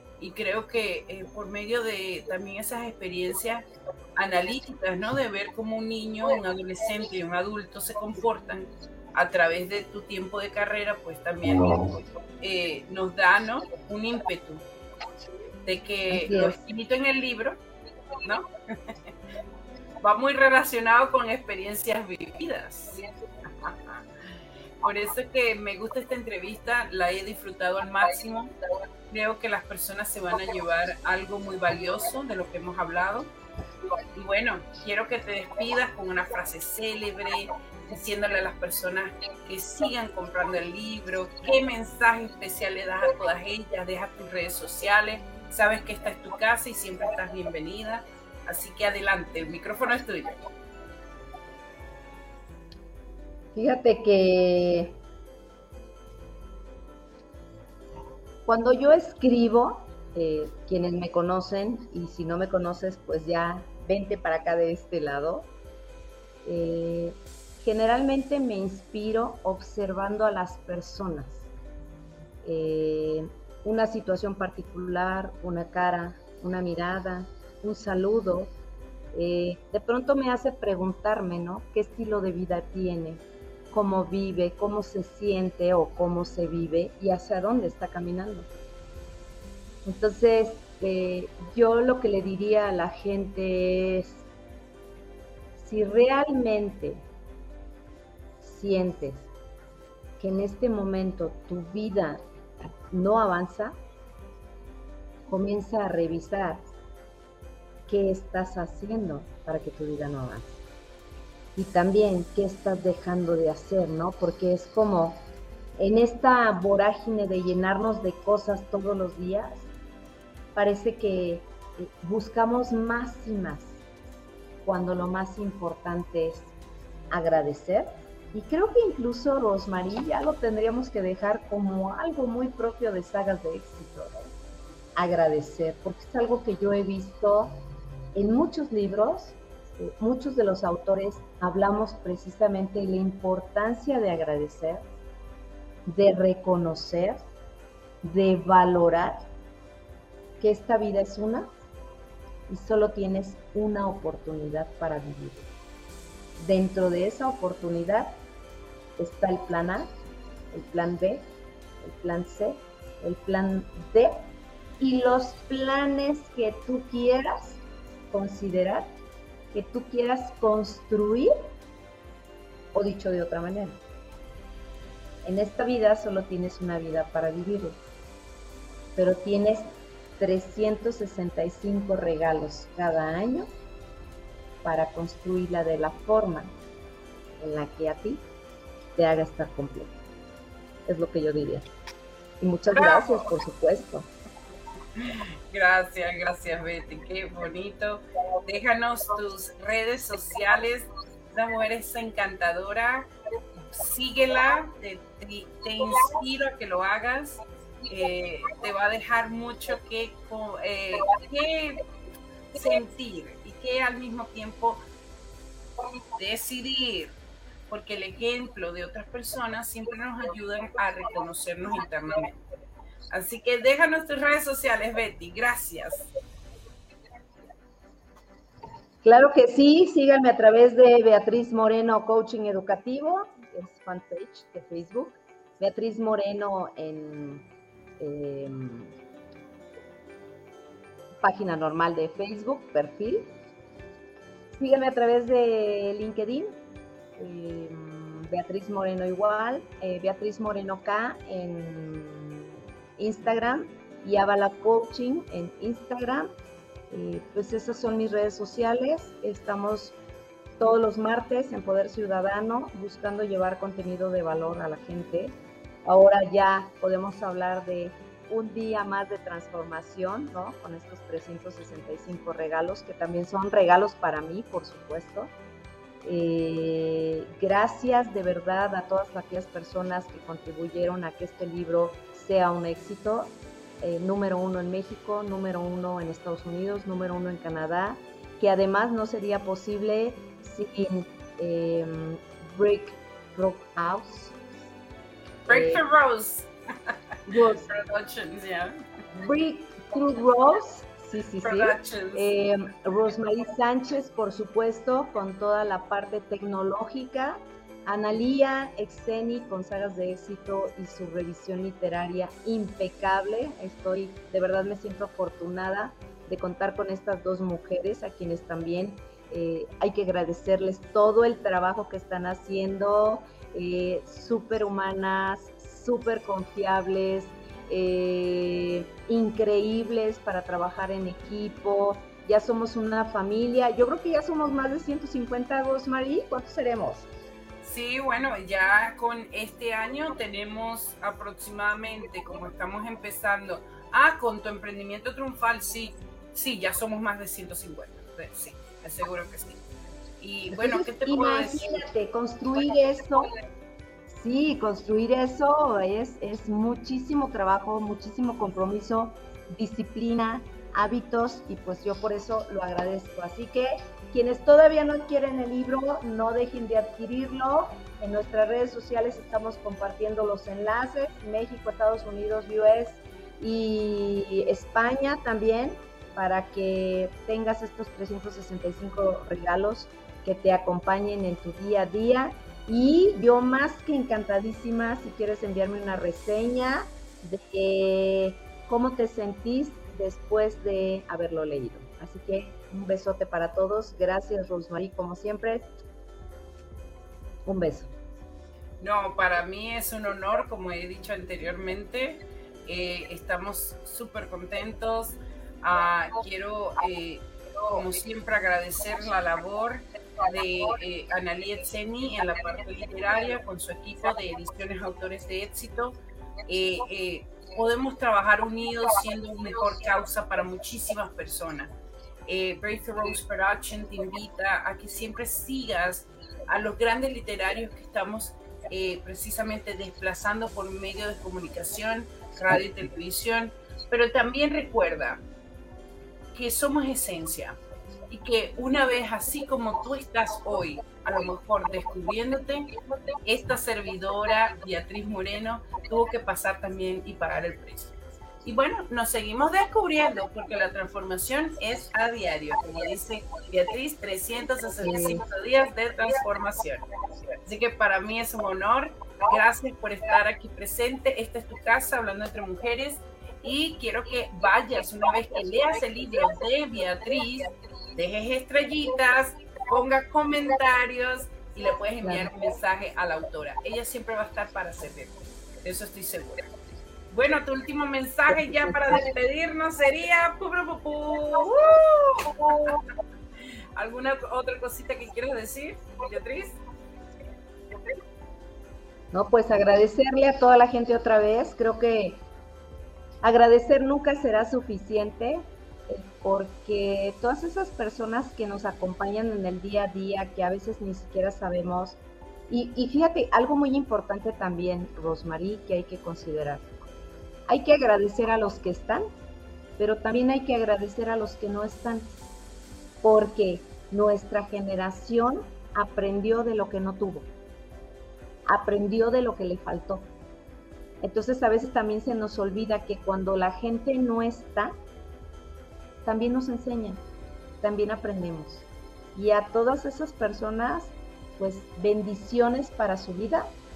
y creo que eh, por medio de también esas experiencias analíticas, ¿no? De ver cómo un niño, un adolescente y un adulto se comportan a través de tu tiempo de carrera, pues también eh, nos da, ¿no? Un ímpetu de que lo escrito en el libro, ¿no? Va muy relacionado con experiencias vividas. Por eso que me gusta esta entrevista, la he disfrutado al máximo. Creo que las personas se van a llevar algo muy valioso de lo que hemos hablado. Y bueno, quiero que te despidas con una frase célebre, diciéndole a las personas que sigan comprando el libro, qué mensaje especial le das a todas ellas, deja tus redes sociales, sabes que esta es tu casa y siempre estás bienvenida. Así que adelante, el micrófono es tuyo. Fíjate que cuando yo escribo, eh, quienes me conocen, y si no me conoces, pues ya vente para acá de este lado, eh, generalmente me inspiro observando a las personas. Eh, una situación particular, una cara, una mirada, un saludo, de pronto me hace preguntarme, ¿no? ¿Qué estilo de vida tiene? cómo vive, cómo se siente o cómo se vive y hacia dónde está caminando. Entonces, eh, yo lo que le diría a la gente es, si realmente sientes que en este momento tu vida no avanza, comienza a revisar qué estás haciendo para que tu vida no avance y también qué estás dejando de hacer, ¿no? Porque es como en esta vorágine de llenarnos de cosas todos los días, parece que eh, buscamos más y más, cuando lo más importante es agradecer. Y creo que incluso Rosmarie ya lo tendríamos que dejar como algo muy propio de sagas de éxito, agradecer, porque es algo que yo he visto en muchos libros muchos de los autores hablamos precisamente de la importancia de agradecer, de reconocer, de valorar que esta vida es una y solo tienes una oportunidad para vivir. Dentro de esa oportunidad está el plan A, el plan B, el plan C, el plan D y los planes que tú quieras considerar que tú quieras construir, o dicho de otra manera, en esta vida solo tienes una vida para vivirla, pero tienes 365 regalos cada año para construirla de la forma en la que a ti te haga estar completo. Es lo que yo diría. Y muchas gracias, por supuesto. Gracias, gracias Betty, qué bonito. Déjanos tus redes sociales. La mujer es encantadora. Síguela, te, inspiro a que lo hagas. Eh, te va a dejar mucho que, eh, que sentir y que al mismo tiempo decidir, porque el ejemplo de otras personas siempre nos ayudan a reconocernos internamente. Así que déjanos tus redes sociales, Betty. Gracias. Claro que sí, síganme a través de Beatriz Moreno Coaching Educativo, es fanpage de Facebook. Beatriz Moreno en página normal de Facebook, perfil. Síganme a través de LinkedIn, em, Beatriz Moreno igual, eh, Beatriz Moreno K en Instagram y Avala Coaching en Instagram. Eh, pues esas son mis redes sociales. Estamos todos los martes en Poder Ciudadano buscando llevar contenido de valor a la gente. Ahora ya podemos hablar de un día más de transformación, ¿no? Con estos 365 regalos, que también son regalos para mí, por supuesto. Eh, gracias de verdad a todas aquellas personas que contribuyeron a que este libro sea un éxito. Eh, número uno en México, número uno en Estados Unidos, número uno en Canadá, que además no sería posible sin eh, Break House. Break the Rose. Rose. Productions, yeah. Break Through Rose Sí, sí, sí. Eh, Rosemary Sánchez, por supuesto, con toda la parte tecnológica. Analía Exeni con sagas de éxito y su revisión literaria impecable. Estoy, de verdad me siento afortunada de contar con estas dos mujeres a quienes también eh, hay que agradecerles todo el trabajo que están haciendo, eh, súper humanas, súper confiables, eh, increíbles para trabajar en equipo. Ya somos una familia. Yo creo que ya somos más de 150, Rosmarie. ¿Cuántos seremos? Sí, bueno, ya con este año tenemos aproximadamente, como estamos empezando, ah, con tu emprendimiento triunfal, sí, sí, ya somos más de 150, sí, aseguro que sí. Y bueno, ¿qué te puedo decir? Imagínate, construir esto Sí, construir eso es, es muchísimo trabajo, muchísimo compromiso, disciplina, hábitos y pues yo por eso lo agradezco. Así que quienes todavía no quieren el libro, no dejen de adquirirlo. En nuestras redes sociales estamos compartiendo los enlaces, México, Estados Unidos, US y España también, para que tengas estos 365 regalos que te acompañen en tu día a día y yo más que encantadísima, si quieres enviarme una reseña de cómo te sentís después de haberlo leído. Así que un besote para todos. Gracias, Rosemary, como siempre. Un beso. No, para mí es un honor, como he dicho anteriormente. Eh, estamos súper contentos. Ah, quiero, eh, como siempre, agradecer la labor de eh, Analí Etzeni en la parte literaria con su equipo de ediciones autores de éxito. Eh, eh, podemos trabajar unidos siendo una mejor causa para muchísimas personas. Eh, Rose Production te invita a que siempre sigas a los grandes literarios que estamos eh, precisamente desplazando por medio de comunicación, radio y televisión, pero también recuerda que somos esencia, y que una vez así como tú estás hoy, a lo mejor descubriéndote, esta servidora, Beatriz Moreno, tuvo que pasar también y pagar el precio. Y bueno, nos seguimos descubriendo porque la transformación es a diario, como dice Beatriz, 365 días de transformación. Así que para mí es un honor. Gracias por estar aquí presente. Esta es tu casa, hablando entre mujeres. Y quiero que vayas una vez que leas el libro de Beatriz, dejes estrellitas, pongas comentarios y le puedes enviar un mensaje a la autora. Ella siempre va a estar para servir. De eso estoy segura. Bueno, tu último mensaje ya para despedirnos sería... ¿Alguna otra cosita que quieras decir, Beatriz? No, pues agradecerle a toda la gente otra vez. Creo que agradecer nunca será suficiente porque todas esas personas que nos acompañan en el día a día, que a veces ni siquiera sabemos, y, fíjate, algo muy importante también, Rosmarie, que hay que considerar. Hay que agradecer a los que están, pero también hay que agradecer a los que no están, porque nuestra generación aprendió de lo que no tuvo, aprendió de lo que le faltó. Entonces a veces también se nos olvida que cuando la gente no está, también nos enseñan, también aprendemos. Y a todas esas personas, pues bendiciones para su vida.